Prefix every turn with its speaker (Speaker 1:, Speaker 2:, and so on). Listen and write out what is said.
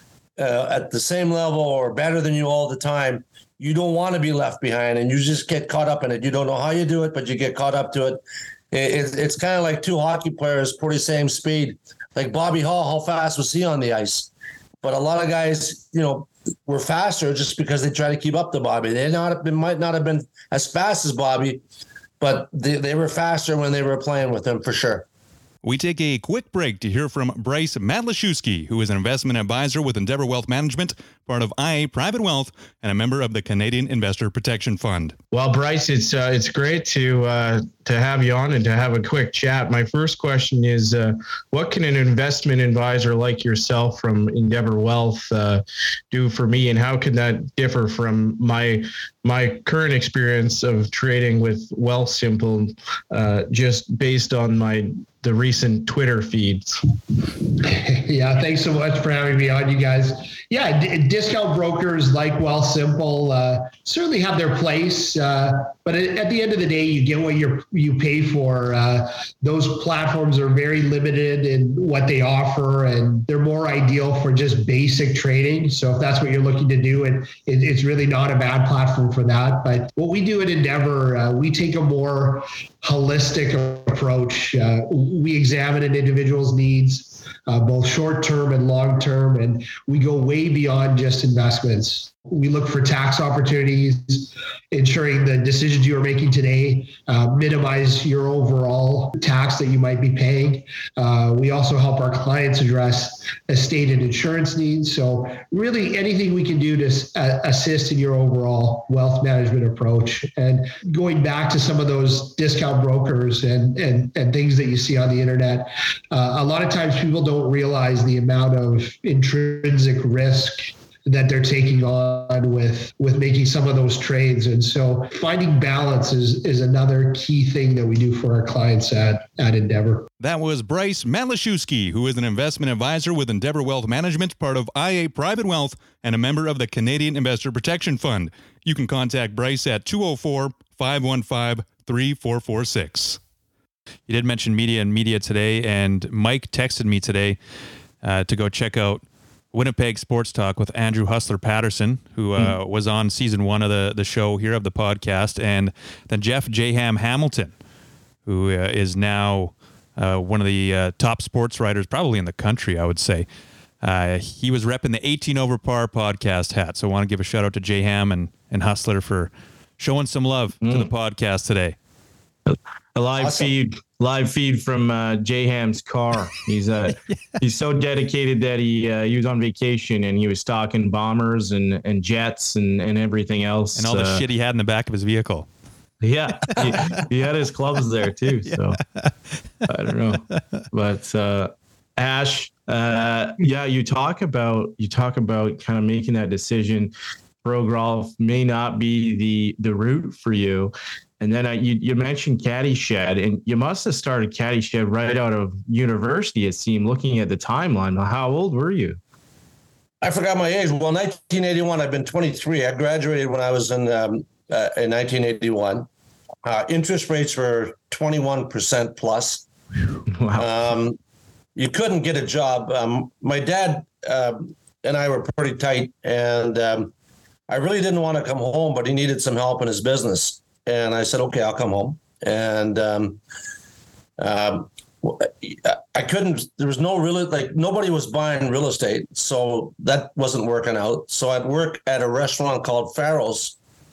Speaker 1: uh, at the same level or better than you all the time, you don't want to be left behind, and you just get caught up in it. You don't know how you do it, but you get caught up to it. It it's kind of like two hockey players, pretty same speed. Like Bobby Hull, how fast was he on the ice? But a lot of guys, you know, were faster just because they try to keep up to Bobby. They not been, might not have been as fast as Bobby, but they, they were faster when they were playing with him for sure.
Speaker 2: We take a quick break to hear from Bryce Matlashewski, who is an investment advisor with Endeavour Wealth Management, part of IA Private Wealth, and a member of the Canadian Investor Protection Fund.
Speaker 3: Well, Bryce, it's uh, it's great to uh, to have you on and to have a quick chat. My first question is, uh, what can an investment advisor like yourself from Endeavour Wealth uh, do for me, and how can that differ from my my current experience of trading with Wealthsimple, uh, just based on my the recent Twitter feeds.
Speaker 4: yeah, thanks so much for having me on, you guys. Yeah, d- discount brokers like Wealthsimple uh, certainly have their place, uh, but at, the end of the day, you get what you you pay for. Uh, those platforms are very limited in what they offer, and they're more ideal for just basic trading. So if that's what you're looking to do, and it, it's really not a bad platform for that. But what we do at Endeavour, uh, we take a more holistic approach. Uh, we examine an individual's needs, uh, both short term and long term, and we go way beyond just investments. We look for tax opportunities, ensuring the decisions you are making today uh, minimize your overall tax that you might be paying. Uh, we also help our clients address estate and insurance needs. So, really, anything we can do to uh, assist in your overall wealth management approach. And going back to some of those discount brokers and, and, and things that you see on the internet, uh, a lot of times people don't realize the amount of intrinsic risk that they're taking on with with making some of those trades. And so finding balance is is another key thing that we do for our clients at at endeavour
Speaker 2: that was bryce matlashewski who is an investment advisor with endeavour wealth management part of ia private wealth and a member of the canadian investor protection fund. You can contact bryce at 204 515 3446 you did mention media and media today and mike texted me today uh, to go check out Winnipeg Sports Talk with Andrew Hustler Patterson, who uh, mm. was on season one of the, the show here of the podcast, and then Jeff J Ham Hamilton, who uh, is now uh, one of the uh, top sports writers, probably in the country, I would say. Uh, he was repping the 18 over par podcast hat. So I want to give a shout out to J Ham and, and Hustler for showing some love mm. to the mm. podcast today.
Speaker 3: A live awesome. feed live feed from uh, J Ham's car. He's uh yeah. he's so dedicated that he uh, he was on vacation and he was stocking bombers and and jets and and everything else
Speaker 2: and all the uh, shit he had in the back of his vehicle.
Speaker 3: Yeah, he, he had his clubs there too. So I don't know, but uh, Ash, uh, yeah, you talk about you talk about kind of making that decision. Pro golf may not be the the route for you, and then uh, you, you mentioned Caddy Shed, and you must have started Caddy Shed right out of university, it seemed, looking at the timeline. How old were you?
Speaker 1: I forgot my age. Well, 1981, I've been 23. I graduated when I was in, um, uh, in 1981. Uh, interest rates were 21% plus. Wow. Um, you couldn't get a job. Um, my dad um, and I were pretty tight, and um, I really didn't want to come home, but he needed some help in his business. And I said, okay, I'll come home. And um, um, I couldn't, there was no really, like nobody was buying real estate. So that wasn't working out. So I'd work at a restaurant called Farrell's